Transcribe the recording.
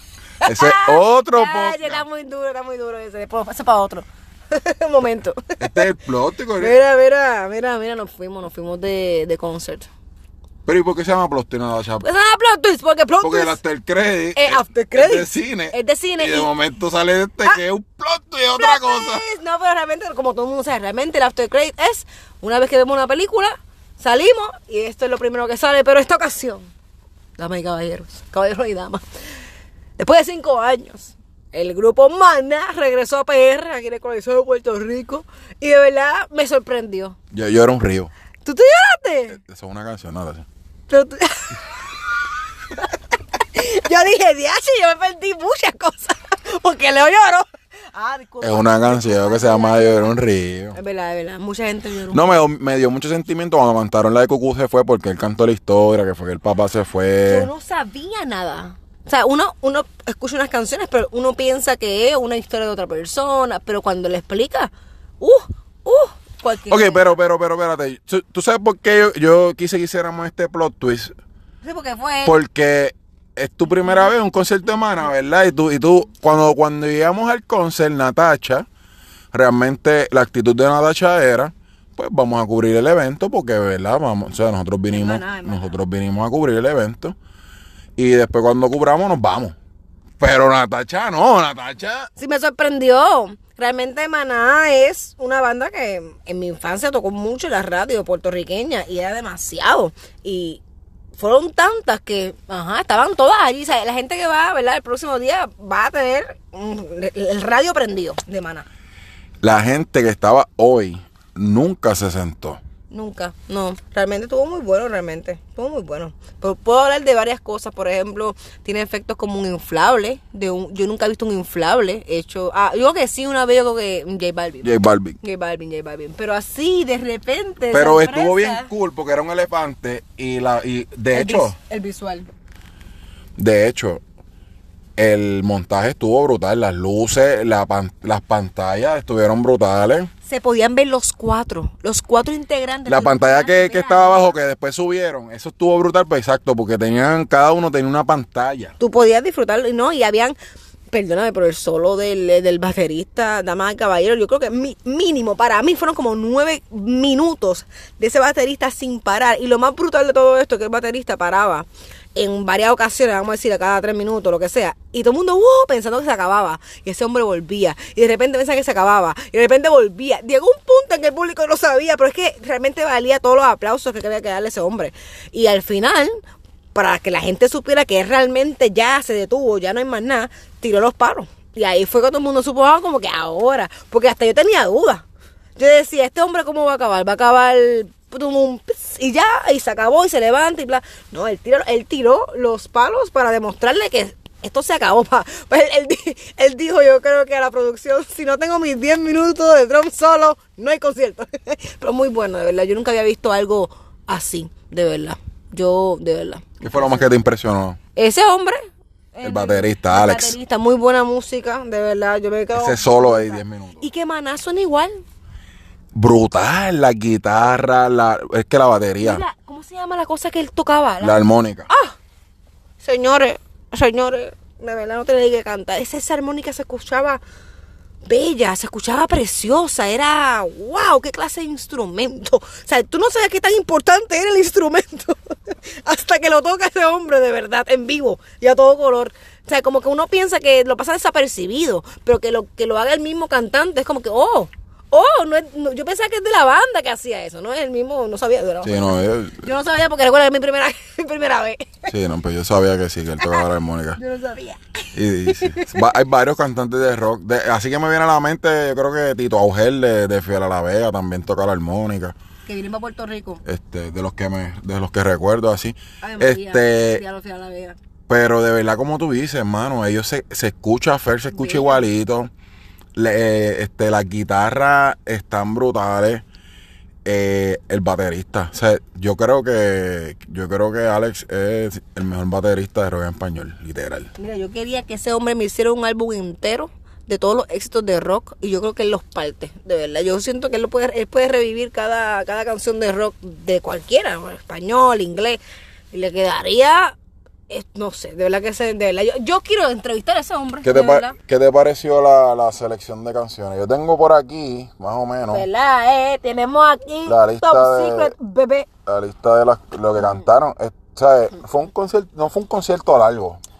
Ese es otro Ay, podcast. está muy duro, está muy duro ese. Después pasa para otro. Un momento. Este es el plot, tico. Mira, mira, mira, mira, nos fuimos, nos fuimos de, de concert. Pero ¿y por qué se llama plot twist? No, o sea, Porque se llama plot twist, porque plot Porque el twist after credit. Eh, es- after credit. Es de cine. Es de cine Y de y- Ah. momento sale este que es un plot twist, otra plot cosa. twist. No, pero realmente, como todo el mundo sabe, realmente el after credit es una vez que vemos una película, salimos y esto es lo primero que sale. Pero esta ocasión, damas y caballeros, caballeros y damas, después de cinco años, el grupo Mana regresó a PR, aquí en el Coliseo de Puerto Rico, y de verdad me sorprendió. Yo, yo era un río. ¿Tú te lloraste? Eso es una canción, nada. así. Pero tú- yo dije, diache, yo me perdí muchas cosas. Porque Leo lloró. Ah, disculpa. Es una canción que se llama Yo era un río. Es verdad, es verdad. Mucha gente lloró. No, me, me dio mucho sentimiento cuando cantaron la de Cucú se fue porque él cantó la historia, que fue que el papá se Yo fue. no sabía nada. O sea, uno, uno escucha unas canciones, pero uno piensa que es una historia de otra persona. Pero cuando le explica, uh, uh, cualquier. Ok, pero, pero, pero, espérate. ¿Tú- ¿Tú sabes por qué yo, yo quise que hiciéramos este plot twist? Sí, porque fue. Porque es tu primera vez en un concierto de Mana, ¿verdad? Y tú, y tú cuando, cuando llegamos al concert, Natacha, realmente la actitud de Natacha era, pues vamos a cubrir el evento, porque, ¿verdad? Vamos, o sea, nosotros vinimos, Maná, en Maná. nosotros vinimos a cubrir el evento. Y después cuando cubramos, nos vamos. Pero Natacha no, Natacha. Sí, me sorprendió. Realmente Maná es una banda que en mi infancia tocó mucho en la radio puertorriqueña y era demasiado. Y fueron tantas que, ajá, estaban todas allí. O sea, la gente que va, ¿verdad? El próximo día va a tener mm, el el radio prendido de Maná. La gente que estaba hoy nunca se sentó. Nunca, no. Realmente estuvo muy bueno, realmente. Estuvo muy bueno. Pero puedo hablar de varias cosas. Por ejemplo, tiene efectos como un inflable. De un, yo nunca he visto un inflable hecho. Ah, yo creo que sí, una vez yo creo que J Balvin. J Balvin. J Balvin, J Balvin. Pero así, de repente. Pero sorpresa. estuvo bien cool porque era un elefante y la y de El hecho vis- El visual. De hecho, el montaje estuvo brutal. Las luces, la pan- las pantallas estuvieron brutales. Se podían ver los cuatro. Los cuatro integrantes. La del pantalla personaje, que, que era- estaba abajo, que después subieron, eso estuvo brutal, pues exacto, porque tenían, cada uno tenía una pantalla. Tú podías disfrutarlo. Y no, y habían. Perdóname, pero el solo del, eh, del baterista, Damas y Caballero, yo creo que mi- mínimo, para mí fueron como nueve minutos de ese baterista sin parar. Y lo más brutal de todo esto es que el baterista paraba en varias ocasiones, vamos a decir, a cada tres minutos, lo que sea. Y todo el mundo, wow, pensando que se acababa. Y ese hombre volvía. Y de repente pensaba que se acababa. Y de repente volvía. Llegó un punto en que el público no sabía, pero es que realmente valía todos los aplausos que había que darle a ese hombre. Y al final, para que la gente supiera que realmente ya se detuvo, ya no hay más nada, tiró los paros. Y ahí fue que todo el mundo supo, ah, como que ahora, porque hasta yo tenía dudas. Yo decía, ¿este hombre cómo va a acabar? Va a acabar tum, un pss, y ya, y se acabó y se levanta y bla. No, él tiró, él tiró los palos para demostrarle que esto se acabó. pa. Pues él, él di- él dijo, yo creo que a la producción, si no tengo mis 10 minutos de drum solo, no hay concierto. Pero muy bueno, de verdad. Yo nunca había visto algo así, de verdad. Yo, de verdad. ¿Qué fue lo más que te impresionó? Ese hombre. eh, El baterista, Alex. baterista, muy buena música, de verdad. Yo me quedo. Ese solo de 10 minutos. Y que maná son igual. Brutal, la guitarra, la, es que la batería, Mira, ¿Cómo se llama la cosa que él tocaba? La- la armónica. ¡Ah! Señores, señores, de verdad no tenía que cantar. Esa, esa armónica se escuchaba bella, se escuchaba preciosa. Era, wow, qué clase de instrumento. O sea, tú no sabes qué tan importante era el instrumento. Hasta que lo toca ese hombre de verdad, en vivo y a todo color. O sea, como que uno piensa que lo pasa desapercibido, pero que lo, que lo haga el mismo cantante es como que, oh. Oh, no es- no, yo pensaba que es de la banda que hacía eso, no es el mismo, no sabía. era- Sí, no, yo, Yo no sabía porque recuerda que es mi primera, mi primera vez. sí, no, pero yo sabía que sí, que él tocaba la armónica. Yo no sabía. Y, y sí. Va- hay varios cantantes de rock. de- así que me viene a la mente, yo creo que Tito Augel de, de Fiel a la Vega también toca la armónica. Que vinimos a Puerto Rico. Este, de los que me, de los que recuerdo así. Ay, María, este, ya lo fui a la vega. pero de verdad, como tú dices, hermano, ellos se, se escucha, Fer se escucha Bello. igualito. Le- eh, este, las guitarras están brutales. Eh, el baterista. O sea, yo creo que yo creo que Alex es el mejor baterista de rock en español, literal. Mira, yo quería que ese hombre me hiciera un álbum entero de todos los éxitos de rock y yo creo que él los parte, de verdad. Yo siento que él, lo puede, él puede revivir cada, cada canción de rock de cualquiera, español, inglés, y le quedaría, eh, no sé, de verdad que se, de verdad. Yo, yo quiero entrevistar a ese hombre. ¿Qué de te, pa- verdad. qué te pareció la, la selección de canciones? Yo tengo por aquí, más o menos, ¿Verdad? Eh? Tenemos aquí La lista Top de- Secret, bebé. la lista de las- lo que cantaron. Es- ¿sabes? Fue un concierto, no fue un concierto largo,